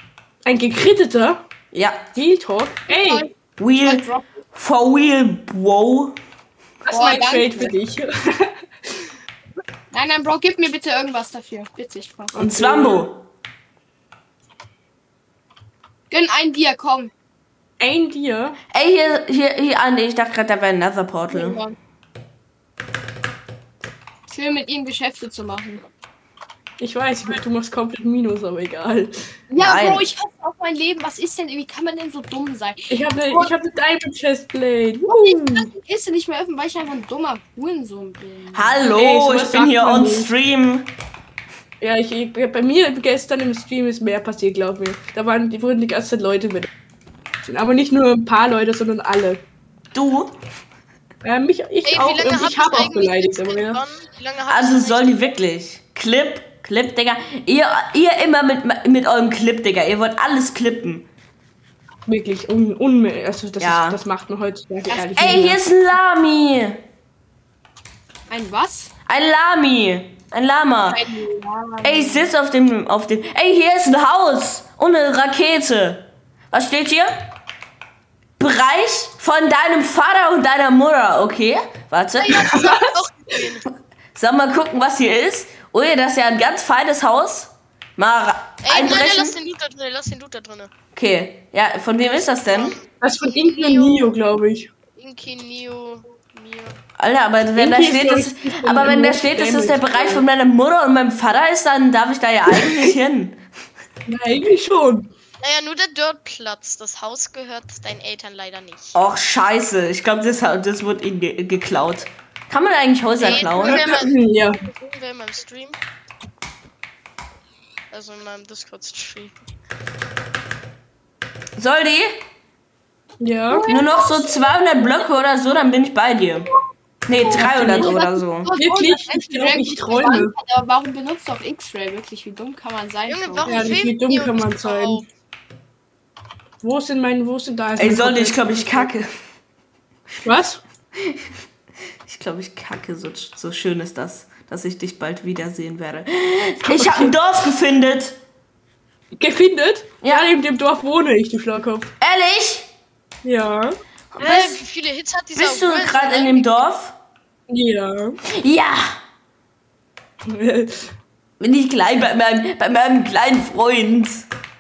Ein gekritteter Ja. Deal Talk. Ey, Wheel. For real, wow. das ist Boah, mein danke. Trade für dich. Nein, nein, Bro, gib mir bitte irgendwas dafür. Bitte, ich brauch. Und Zwambo. Gönn ein Dia, komm. Ein Dir. Ey, hier, hier, hier. Ah, nee, ich dachte gerade, da wäre ein Nether Portal. Ich will mit ihm Geschäfte zu machen. Ich weiß, ich meine, du machst komplett Minus, aber egal. Ja, Nein. Bro, ich hasse auch mein Leben. Was ist denn, wie kann man denn so dumm sein? Ich habe eine hab ne Diamond Chestplate. Ich Woo. kann die Kiste nicht mehr öffnen, weil ich einfach ein dummer Hurensohn bin. Ey, Hallo, sowas ich sagt bin hier man on nicht. stream. Ja, ich, ich, bei mir gestern im Stream ist mehr passiert, glaub mir. Da waren, die wurden die ganze Zeit Leute mit. Aber nicht nur ein paar Leute, sondern alle. Du? Äh, mich, ich Ey, auch, wie lange irgendwie- hab ich habe auch eigentlich beleidigt, nicht aber ja. gewonnen? Wie lange hab Also ich soll die wirklich. Clip, Clip, Digga. Ihr, ihr immer mit, mit eurem Clip, Digga. Ihr wollt alles clippen. Wirklich, un, un, also das, Ja. ist, das macht man heutzutage ehrlich. Ey, hier ist ein Lami. Ein was? Ein Lami. Ein Lama. Ey, ich sitz auf dem, auf dem. Ey, hier ist ein Haus. Und eine Rakete. Was steht hier? Bereich von deinem Vater und deiner Mutter, okay? Warte. auch Sag mal gucken, was hier ist. Ui, das ist ja ein ganz feines Haus. Mal ra- Ey, nein, nein, lass einbrechen. den Loot da drin, lass den Loot da drin. Okay. Ja, von wem ist das denn? Das von irgendeinem Nio, glaube ich. Inki, Nio, Mio. Alter, aber wenn da Irgendwie ist steht, doch das, richtig von aber meinem wenn da Mund steht, das ist der dämlich. Bereich von meiner Mutter und meinem Vater ist, dann darf ich da ja eigentlich hin. Ja, eigentlich schon. Naja, nur der Dirtplatz. Das Haus gehört deinen Eltern leider nicht. Och, scheiße. Ich glaube, das, das wird ihnen ge geklaut. Kann man eigentlich Häuser Nee, klauen? nee. Ja, ja. man- Das sehen wir in meinem Stream. Also in meinem Discord-Stream. Soll die? Ja. Nur noch so 200 Blöcke oder so, dann bin ich bei dir. Nee, 300 oder so. Wirklich? Ich glaub, ich träume. Aber warum benutzt du auf X-Ray wirklich? Wie dumm kann man sein? Junge, Bro? warum Ja, wie filmt dumm ihr kann uns man sein? überhaupt? Wo sind meine, wo sind da? Ey, soll die? Ich glaube, ich kacke. Was? Ich glaube, ich kacke. So, so schön ist das, dass ich dich bald wiedersehen werde. Ich habe ein Dorf gefunden. Gefindet? Ja. Ja, in dem Dorf wohne ich, du Schlagkopf. Ehrlich? Ja. Äh, Bist, wie viele Hits hat dieser bist du Wilson, gerade in ne? dem Dorf? Ja. Ja. Bin ich gleich bei meinem, bei meinem kleinen Freund.